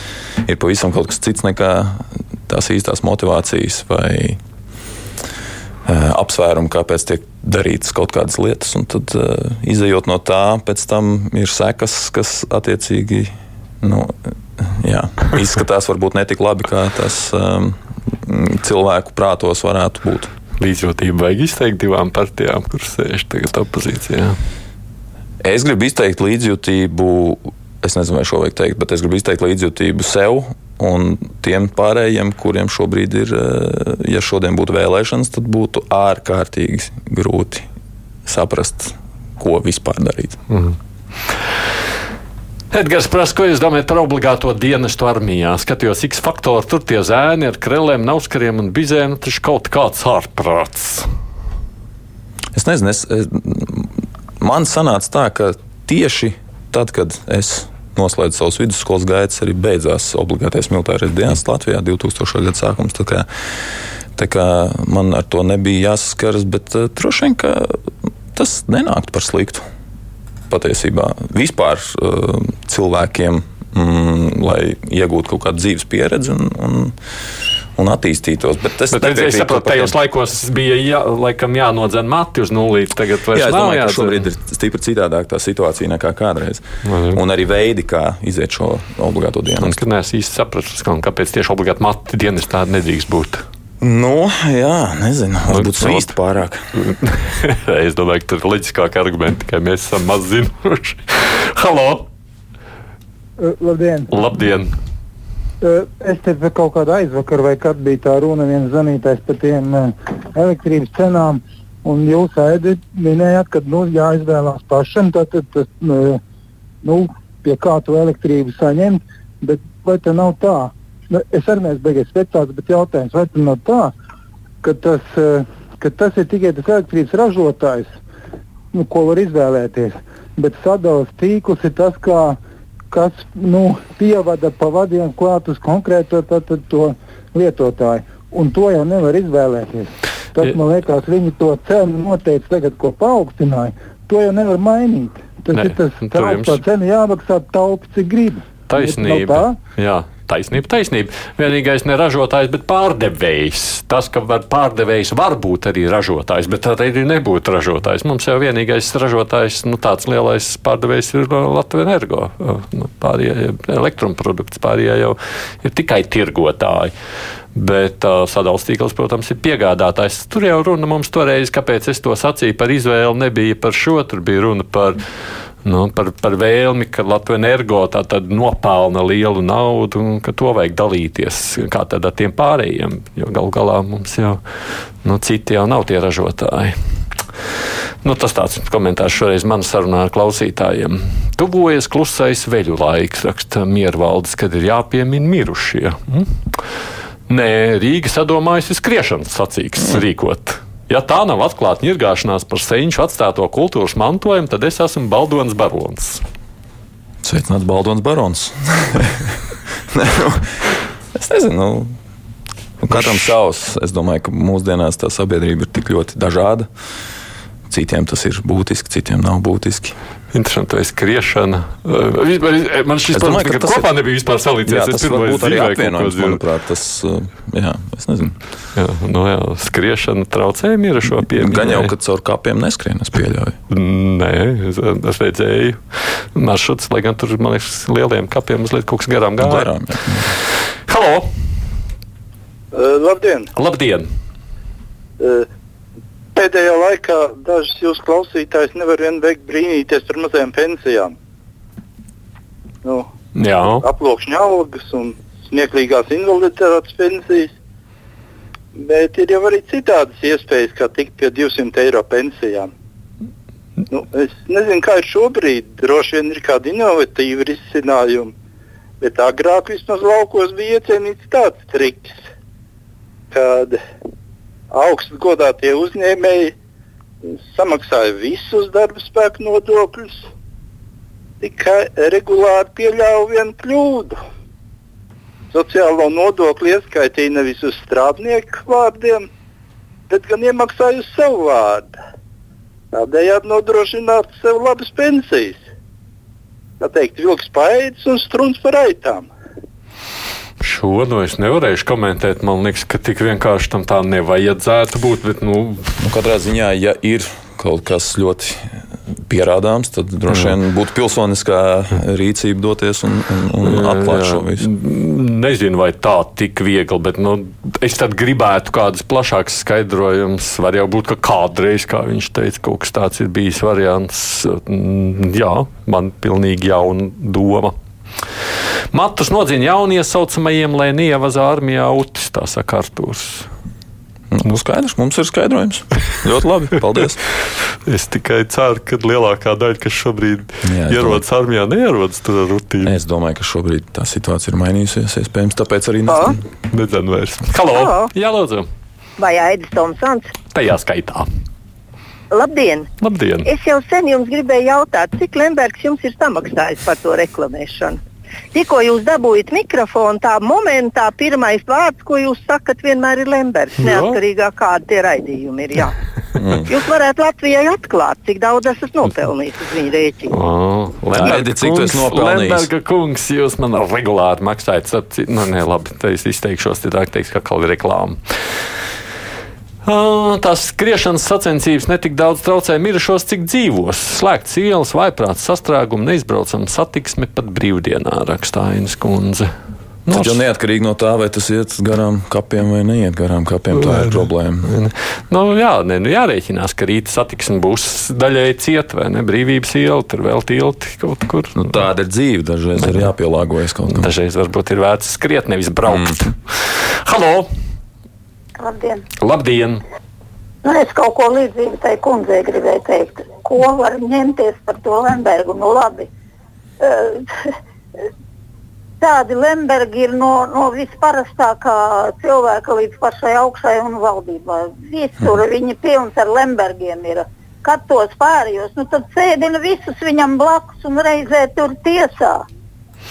ir pavisam kaut kas cits nekā tās īstās motivācijas vai uh, apsvērumi, kāpēc tiek darītas kaut kādas lietas. Un tad, uh, izējot no tā, pēc tam ir sekas, kas attiecīgi nu, jā, izskatās varbūt ne tik labi, kā tas um, cilvēku prātos varētu būt. Līdzjūtību vajag izteikt divām partijām, kuras sēž tagad opozīcijā. Es gribu izteikt līdzjūtību, es nezinu, vai šo vajag teikt, bet es gribu izteikt līdzjūtību sev un tiem pārējiem, kuriem šobrīd ir, eh, ja šodien būtu vēlēšanas, tad būtu ārkārtīgi grūti saprast, ko vispār darīt. Mhm. Edgars prasa, ko jūs domājat par obligāto dienestu armijā? Skatījos, X faktoru tur tie zēni ar krellēm, nauskariem un bizēm, taču kaut kāds ārprāts. Es nezinu, es, man sanāca tā, ka tieši tad, kad es noslēdzu savus vidusskolas gaitas, arī beidzās obligātais militārais dienas Latvijā 2000. gada sākums. Tā kā, tā kā man ar to nebija jāsaskaras, bet uh, droši vien tas nenāktu par sliktu patiesībā vispār uh, cilvēkiem, mm, lai iegūtu kaut kādu dzīves pieredzi un, un, un attīstītos. Bet es, bet es saprotu, tajos laikos bija jā, laikam jānodzen mati uz nulli. Tagad jā, es domāju, ka šobrīd ir stipri citādāk tā situācija nekā kādreiz. Mhm. Un arī veidi, kā iziet šo obligāto dienu. Es īsti sapratis, kāpēc tieši obligāti mati dienas tāda nedrīkst būt. Nu, jā, nezinu. Varbūt tas īsti pārāk. es domāju, ka tur ir loģiskāki argumenti, ka mēs esam maz zinoši. Halo! Labdien! Labdien. Es te kaut kādā aizvakar, vai kad bija tā runa, viens zvanītājs par tiem uh, elektrības cenām, un jūs ēdi minējāt, ka nu, jāizvēlās pašam, tad, tad, nu, pie kā to elektrību saņemt, bet vai tā nav tā? Nu, es arī neesmu beigas speciālists, bet jautājums, vai nav tā, ka tas, eh, ka tas ir tikai tas elektrības ražotājs, nu, ko var izvēlēties, bet sadalījums tīkls ir tas, kā, kas nu, pievada pa vadiem klāt uz konkrēto tā, tā, to lietotāju. Un to jau nevar izvēlēties. Tas, man liekas, viņi to cenu noteica tagad, ko paaugstināja. To jau nevar mainīt. Tas ne, ir tas, ka jums... cena jāmaksā taupi, cik grib. Taisnība. Jā, taisnība, taisnība. Vienīgais ne ražotājs, bet pārdevējs. Tas, ka var pārdevējs var būt arī ražotājs, bet arī nebūt ražotājs. Mums jau vienīgais ražotājs, nu, tāds lielais pārdevējs ir Latvijas energo. Nu, pārējie elektromprodukts, pārējie jau ir tikai tirgotāji. Bet uh, sadalījums tīkls, protams, ir piegādātājs. Tur jau runa mums toreiz, kāpēc es to sacīju par izvēli, nebija par šo. Tur bija runa par nu, par, par vēlmi, ka Latvijas energo tā tad nopelna lielu naudu un ka to vajag dalīties kā tad ar tiem pārējiem, jo gal galā mums jau nu, citi jau nav tie ražotāji. Nu, tas tāds komentārs šoreiz man sarunā ar klausītājiem. Tuvojas klusais veļu laiks, raksta Miervaldes, kad ir jāpiemina mirušie. Hm? Nē, Rīga sadomājusi skriešanas sacīks rīkot. Ja tā nav atklāta ņirgāšanās par seņšu atstāto kultūras mantojumu, tad es esmu Baldons Barons. Sveicināts Baldons Barons. ne, nu, es nezinu. Nu, nu, katram savs. Es domāju, ka mūsdienās tā sabiedrība ir tik ļoti dažāda. Citiem tas ir būtiski, citiem nav būtiski. Interesanti, vai skriešana. Man šis domāju, protams, kopā ir, nebija vispār salīdzināts. Tas varbūt arī apvienojums, manuprāt, tas, jā, es nezinu. Jā, no jā, skriešana traucējumi ir šo pieeju. Gan jau, ka caur kāpiem neskrien, es pieļauju. Nē, es, es redzēju maršruts, lai gan tur, man liekas, lieliem kapiem mazliet kaut kas garām gāja. Garām, jā. Halo! Uh, labdien! Labdien! Uh, Pēdējā laikā dažas jūsu klausītājas nevar vien veikt brīnīties par mazajām pensijām. Nu. Aploksņa algas un smieklīgās invaliditātes pensijas. Bet ir jau arī citādas iespējas, kā tikt pie 200 eiro pensijām. Nu, es nezinu, kā ir šobrīd. Droši vien ir kādi inovatīvi risinājumi. Bet agrāk vismaz laukos bija iecienīts tāds triks, kad augstu godātie uzņēmēji samaksāja visus darba spēku nodokļus, tikai regulāri pieļāva vienu kļūdu. Sociālo nodokli ieskaitīja nevis uz strādnieku vārdiem, bet gan iemaksāja uz savu vārdu. Tādējādi nodrošināt sev labas pensijas. Tā teikt, vilks paēdis un struns par aitām. Šo nu es nevarēšu komentēt. Man liekas, ka tik vienkārši tam tā nevajadzētu būt. Bet, nu... Nu, katrā ziņā, ja ir kaut kas ļoti pierādāms, tad droši vien būtu pilsoniskā rīcība doties un, un, un atklāt šo visu. Nezinu, vai tā tik viegli, bet nu, es gribētu kādus plašākus skaidrojumus. Var jau būt, ka kādreiz, kā viņš teica, kaut kas tāds ir bijis variants. Mm, Jā, man pilnīgi jauna doma. Matus nodzina jauniesaucamajiem, lai neievazā armijā utis, tā saka Artūrs. Nu, skaidrs, mums ir skaidrojums. Ļoti labi, paldies. es tikai ceru, ka lielākā daļa, kas šobrīd Jā, ierodas domāju. armijā, neierodas tur ar rutīnu. Es domāju, ka šobrīd tā situācija ir mainījusies. Iespējams, tāpēc arī nedzēnu vairs. Halo! Halo. Jā, lūdzu! Vai Aidis Tomsons? Tajā skaitā. Labdien! Labdien! Es jau sen jums gribēju jautāt, cik Lembergs jums ir samaksājis par to reklamēšanu? Tikko jūs dabūjāt mikrofonu, tā momentā pirmais vārds, ko jūs sakat, vienmēr ir Lemberts. Neatkarīgā kāda tie raidījumi ir. Jā. Jūs varētu Latvijai atklāt, cik daudz esat nopelnījis uz viņa rēķina. Oh, Lemberga kungs, Lemberga kungs, jūs man regulāri maksājat. Nu, nē, labi, es izteikšos, tad teiks, ka kaut kāda reklāma. Tās skriešanas sacensības netik daudz traucē mirušos, cik dzīvos. Slēgts ielas, vaiprāts, sastrēgumi, neizbraucama satiksme pat brīvdienā, raksta Ainas kundze. Nors... Tad jau neatkarīgi no tā, vai tas iet garām kapiem vai neiet garām kapiem, tā ir problēma. Nu, jā, ne, nu, jārēķinās, ka rīta satiksme būs daļēji cieta vai ne brīvības iela, tur vēl tilti kaut kur. Nu, tāda ir dzīve, dažreiz ne. ir jāpielāgojas kaut kam. Dažreiz varbūt ir vērts skriet, nevis braukt. Mm. Halo! Labdien! Labdien. Nu, es kaut ko līdzīgu tai kundzei gribēju teikt. Ko var ņemties par to Lembergu? Nu, labi. Tādi Lembergi ir no, no visparastākā cilvēka līdz pašai augšai un valdībai. Visur mm. viņi pilns ar Lembergiem ir. Kad tos pārējos, nu tad sēdina visus viņam blakus un reizē tur tiesā.